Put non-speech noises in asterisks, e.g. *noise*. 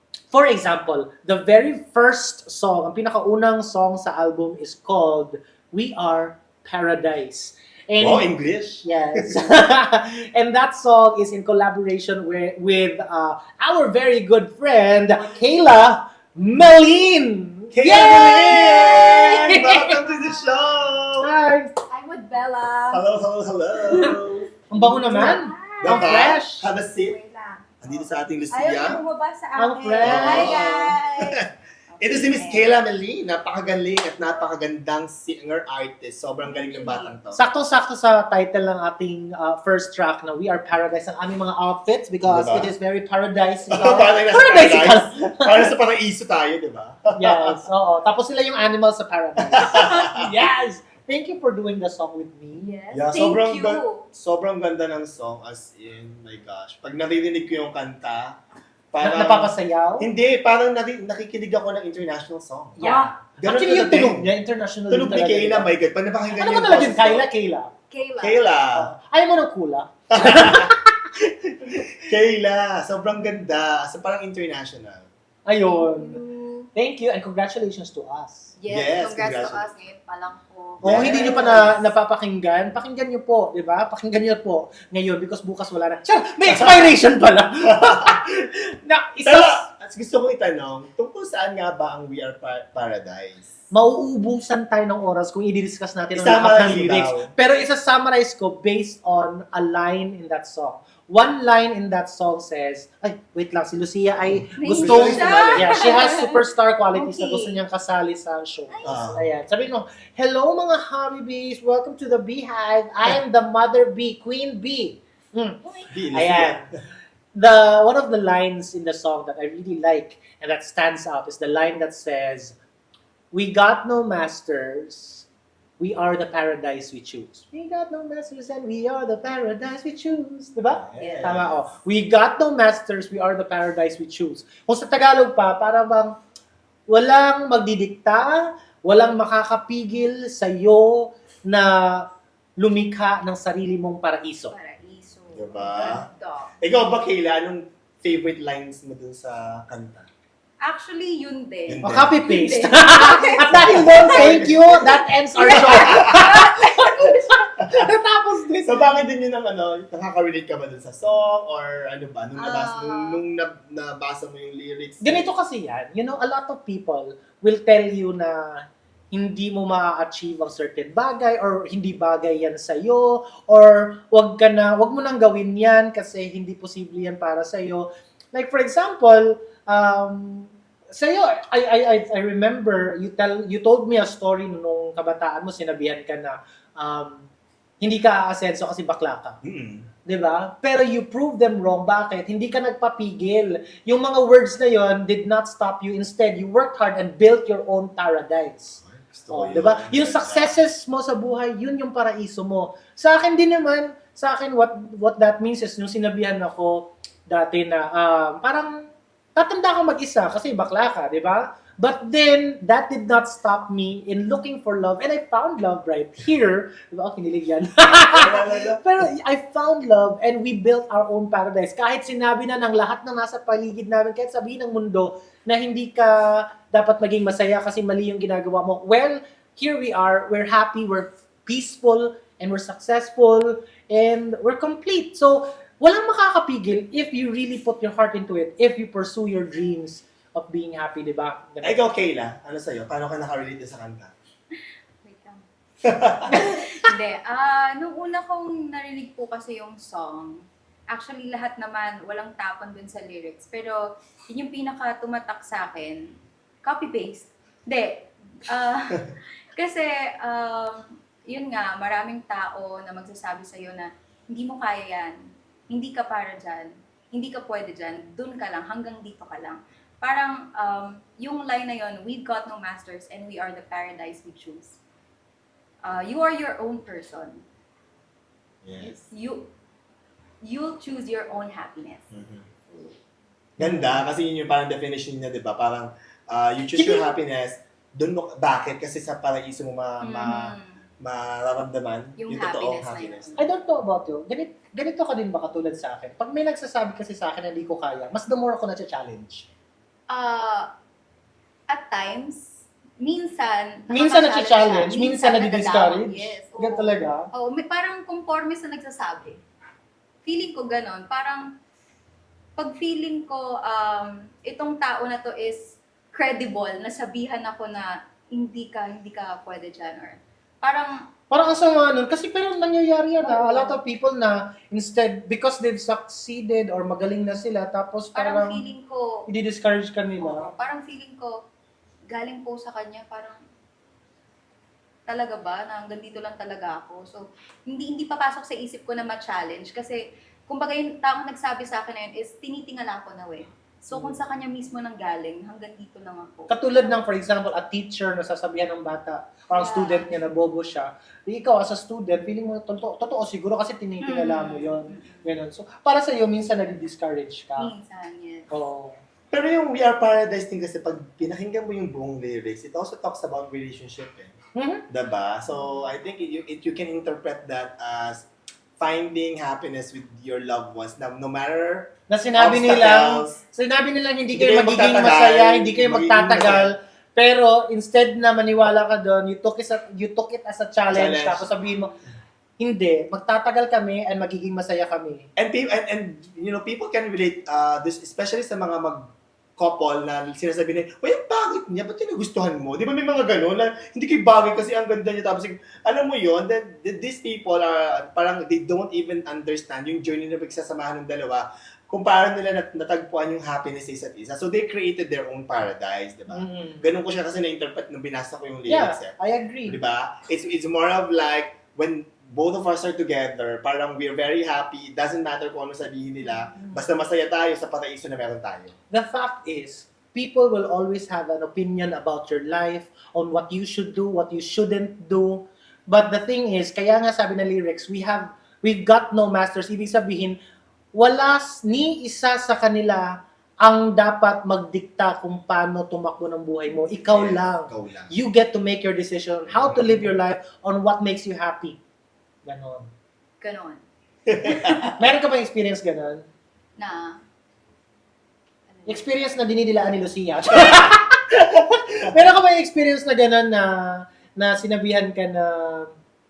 For example, the very first song, ang pinakaunang song sa album is called We Are Paradise. And Wow, English. Yes. *laughs* *laughs* and that song is in collaboration with, with uh, our very good friend, Kayla Malin. Kaya Yay! Welcome to the show! Hi! I'm with Bella. Hello, hello, hello! *laughs* Ang bango naman. Ang Diba? fresh. Have a seat. Wait lang. Andito sa ating Ayaw Lucia. niyo bumaba sa akin. Ang fresh. Hi, guys. Ito si Miss Kayla Meli. Napakagaling at napakagandang singer-artist. Sobrang galing ng batang to. Saktong-sakto sa title ng ating uh, first track na We Are Paradise ang aming mga outfits because Diba? it is very paradisical. Parang nasa paradise. *laughs* Parang *laughs* sa paraiso tayo, di ba? yes, oo. Tapos sila yung animals sa paradise. *laughs* yes! Thank you for doing the song with me. Yes, Yeah, thank sobrang you. ga- sobrang ganda ng song as in, my gosh. Pag naririnig ko yung kanta, Na, parang... napapasayaw. Hindi, parang nari- nakikinig ako ng international song. Yeah. Ganun Actually, yung talaga tunog eh. niya, international Tunog ni Kayla, yun. my God. Pag napakinggan Ano niyo ba talaga yun? boses ko- Kayla, Kayla. Kayla. Kayla. Ayaw mo ng kula? *laughs* Kayla. Sobrang ganda. So, parang international. Ayun. Thank you and congratulations to us. Yes, Yes, congrats to us. Ngayon pa lang po. Kung hindi nyo pa na, napapakinggan, pakinggan nyo po, di ba? Pakinggan nyo po ngayon because bukas wala na. Char, may expiration pala. *laughs* na, isa, Pero, at gusto ko itanong, tungkol saan nga ba ang We Are Pa- Paradise? mauubusan tayo ng oras kung i-discuss natin ang lahat ng lyrics. daw. Pero isa-summarize ko based on a line in that song. One line in that song says, ay, wait lang, si Lucia ay May gustong, siya. yeah, she has *laughs* superstar qualities na Okay. gusto niyang kasali sa show. Ah. Ayan. Sabi mo, hello mga Habibis, welcome to the Beehive. I am the mother bee, queen bee. Mm. Di, Ayan. The one of the lines in the song that I really like and that stands out is the line that says, "We got no masters, we are the paradise we choose." We got no masters and we are the paradise we choose, diba? Yes. Tama oh. We got no masters, we are the paradise we choose. Kung sa Tagalog pa, para bang walang magdidikta, walang makakapigil sa iyo na lumikha ng sarili mong paraiso. Paraiso. Diba? Ganda. Ikaw ba, Kayla, anong favorite lines mo dun sa kanta? Actually, yun din. Yun O, copy-paste. Hindi. *laughs* At dahil doon, thank you. That ends our show. *laughs* Tapos din. So, bakit din yun ang ano, nakaka-relate ka ba dun sa song? Or ano ba, nung, nabasa, Ah. nung, nung nab- nabasa mo yung lyrics? Ganito kasi yan. You know, a lot of people will tell you na hindi mo ma-achieve ang certain bagay or hindi bagay yan sa'yo or wag ka na, wag mo nang gawin yan kasi hindi posible yan para sa'yo. Like for example, um, sa'yo, I, I, I, I remember you tell you told me a story nung kabataan mo, sinabihan ka na um, hindi ka aasenso kasi bakla ka. Mm-mm. 'di ba? Pero you prove them wrong. Bakit? Hindi ka nagpapigil. Yung mga words na yon did not stop you. Instead, you worked hard and built your own paradise. Oh, 'di ba? yun. Yung successes mo sa buhay, yun yung paraiso mo. Sa akin din naman, sa akin what what that means is yung sinabihan ako dati na um, parang tatanda ka mag-isa kasi bakla ka, 'di ba? But then, that did not stop me in looking for love. And I found love right here. Di ba? Oh, kinilig yan. *laughs* Pero I found love and we built our own paradise. Kahit sinabi na ng lahat ng nasa paligid namin, kahit sabihin ng mundo na hindi ka dapat maging masaya kasi mali yung ginagawa mo. Well, here we are. We're happy, we're peaceful, and we're successful, and we're complete. So, walang makakapigil if you really put your heart into it, if you pursue your dreams of being happy, di ba? Ay, ikaw, Kayla, ano sa'yo? Paano ka nakarelate sa kanta? Wait lang. *laughs* Hindi. Ah, nung una kong narinig po kasi yung song, actually lahat naman walang tapon dun sa lyrics. Pero yun yung pinaka tumatak sa akin. Copy-paste. Hindi. Ah, *laughs* kasi, um, yun nga, maraming tao na magsasabi sa'yo na hindi mo kaya yan, hindi ka para dyan, hindi ka pwede dyan, dun ka lang, hanggang dito ka lang. Parang um, yung line na yun, we've got no masters and we are the paradise we choose. Uh, you are your own person. Yes. You you'll choose your own happiness. Mhm. Ganda, kasi yun yung parang definition niya, di ba? Parang, ah, you choose your happiness, doon mo, bakit? Kasi sa paraiso mo ma, ma, Mhm. Mararamdaman Yung totoong happiness na yun. I don't know about you. Ganit, ganito ka din ba katulad sa akin? Pag may nagsasabi kasi sa akin na hindi ko kaya, mas the more ako na-challenge. Uh, at times, minsan, Minsan nakaka-challenge na-challenge, siya, minsan na-discourage. Yes. oo. Ganun talaga. Oo, may parang conforme sa nagsasabi. Feeling ko ganon. Parang, pag feeling ko, um, itong tao na to is credible, nasabihan ako na hindi ka, hindi ka pwede dyan. Or, parang, Parang ang sama nun. Kasi pero nangyayari yan ah. A lot of people na instead, because they've succeeded or magaling na sila, tapos parang parang feeling ko, i-discourage ka oo, nila. parang feeling ko, galing po sa kanya, parang, talaga ba, na hanggang dito lang talaga ako. So, hindi hindi papasok sa isip ko na ma-challenge kasi kumbaga yung taong nagsabi sa akin na yun is tinitingala ko na eh. So, kung sa kanya mismo nang galing, hanggang dito lang ako. Katulad ng, for example, a teacher na sasabihan ng bata, or ang Yeah. student niya na bobo siya, di ikaw as a student, feeling mo, totoo, totoo siguro kasi tinitingala mo Mm. yon Ganun. So, para sa iyo, minsan nadi-discourage ka. Minsan, yes. Oo. Pero yung We Are Paradise din kasi pag pinakinggan mo yung buong lyrics, it also talks about relationship eh. Mhm. Diba? So, I think it, you, it, you can interpret that as finding happiness with your loved ones na no matter Na sinabi nilang, obstacles, sinabi nilang hindi Hindi kayo kayo magiging magtatagal, masaya, hindi kayo magiging magtatagal, pero instead na maniwala ka doon, you took it, as- you took it as a challenge, Challenge. tapos sabihin mo, hindi, magtatagal kami and magiging masaya kami. And, pe- and, and you know, people can relate, uh, this, especially sa mga mag couple na sinasabi nila, Uy, ang pangit niya, ba't yung nagustuhan mo? Di ba may mga gano'n na hindi kayo bagay kasi ang ganda niya. Tapos, alam mo yon then th- these people are, parang they don't even understand yung journey na pagsasamahan ng dalawa kung paano nila nat- natagpuan yung happiness sa isa't isa. So, they created their own paradise, di ba? Mhm. Ganun ko siya kasi na-interpret nung binasa ko yung Yeah, lyrics. eh. I agree. Di ba? It's, it's more of like, when both of us are together, parang we're very happy. It doesn't matter kung ano sabihin nila. Basta masaya tayo sa paraiso na meron tayo. The fact is, people will always have an opinion about your life, on what you should do, what you shouldn't do. But the thing is, kaya nga sabi na lyrics, we have, we've got no masters. Ibig sabihin, wala ni isa sa kanila ang dapat magdikta kung paano tumakbo ng buhay mo. Ikaw Yes, lang. Ikaw lang. You get to make your decision on how to live your life on what makes you happy. Ganon. Ganon. *laughs* Meron ka ba experience ganon? Na, Experience na dinidilaan ni Lucia. *laughs* Meron ka ba experience na gano'n na na sinabihan ka na